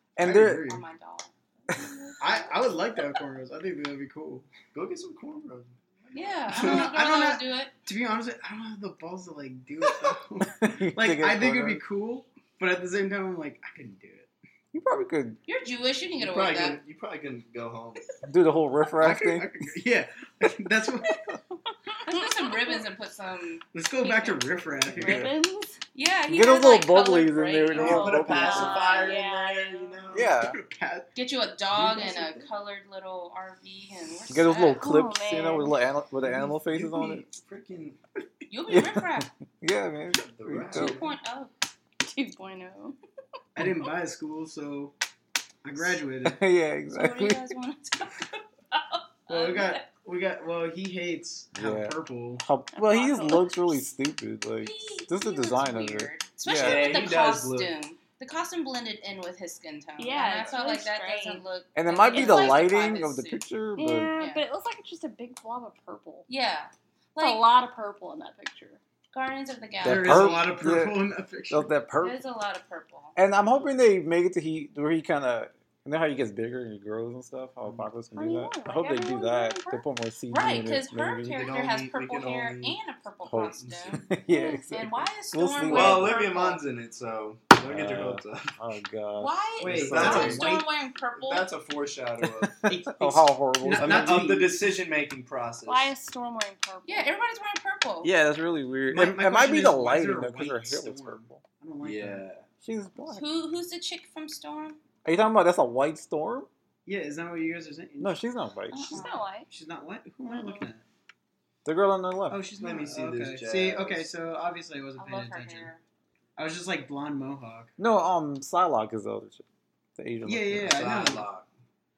And I there, agree. on Oh my doll. I, I would like that with cornrows. I think that would be cool. Go get some cornrows. Yeah, I don't know. I don't how to do it. To be honest, I don't have the balls to like do it. Though. like I think it'd be cool, but at the same time, I'm like I couldn't do it. You probably could You're Jewish. You can You get away probably with that. can, you probably can go home. do the whole I riffraff could- thing. I could- yeah, that's what. Let's put some ribbons and put some. Let's go back to riff raff here. Ribbons. Yeah, he Get has, those little like, colored bubblies in there and braids. all put a Oh, pacifier yeah. in there, you know. Yeah. Pat- Get you a dog You guys and a are good. colored little RV, and we're Get those set. little clips, you know, man. with little ani- with the animal You'd faces on be it. Freaking You'll be Yeah. riffraff oh. Yeah, man. the Pretty rat. dope. 2.0. 2.0. I didn't buy a school, so I graduated. yeah, So what exactly. do you guys want to talk about? Well, we got we got. Well, he hates how Yeah. purple. How- well, he just Apocalypse. looks really stupid. Like He- just the he looks design of weird. it. Especially Yeah. with Yeah, the he does look- costume. The costume blended in with his skin tone. Yeah, and I it's felt really like that doesn't strange. look. And it doesn't- might be it's the like lighting private of the suit. picture, but Yeah, Yeah. but it looks like it's just a big blob of purple. Yeah, It's a like lot of purple in that picture. Guardians of the That There Galaxy. is purple- a lot of purple in that picture. of that purple. There's a lot of purple. And I'm hoping they make it to he where he kind of. You know how he gets bigger and he grows and stuff. How Apocalypse can I do know, that. I like hope they do everyone's that. wearing They put more CG Right, in because it. her maybe. character can has only- we purple can hair and only- a purple Hope. costume. yeah, exactly. And why is We'll Storm see. wearing Well, Wait, Olivia purple? Munn's in it, so don't get your Uh, hopes up. Oh god. Why? Wait, is that's Storm a white- wearing purple? That's a foreshadow of, Ex- Oh, how horrible! Not- I mean, not of the decision making process. Why is Storm wearing purple? yeah, everybody's wearing purple. yeah, that's really weird. My- it, my it might question be is, the why lighting is there though, a because her white hair looks storm? purple. I don't like that. yeah. She's black. Who who's the chick from Storm? Are you talking about that's a white storm? Yeah, is that what you guys are saying? No, she's not white. Uh-uh. She's not white. she's not white. Who am I looking at? The girl on the left. Oh, she's Let not. me see okay. this jazz. See, okay, so obviously I wasn't I paying love her attention. hair. I was just like blonde mohawk. No, um, Psylocke is the other chick. The Asian. Yeah, looking yeah, one. I know. Psylocke.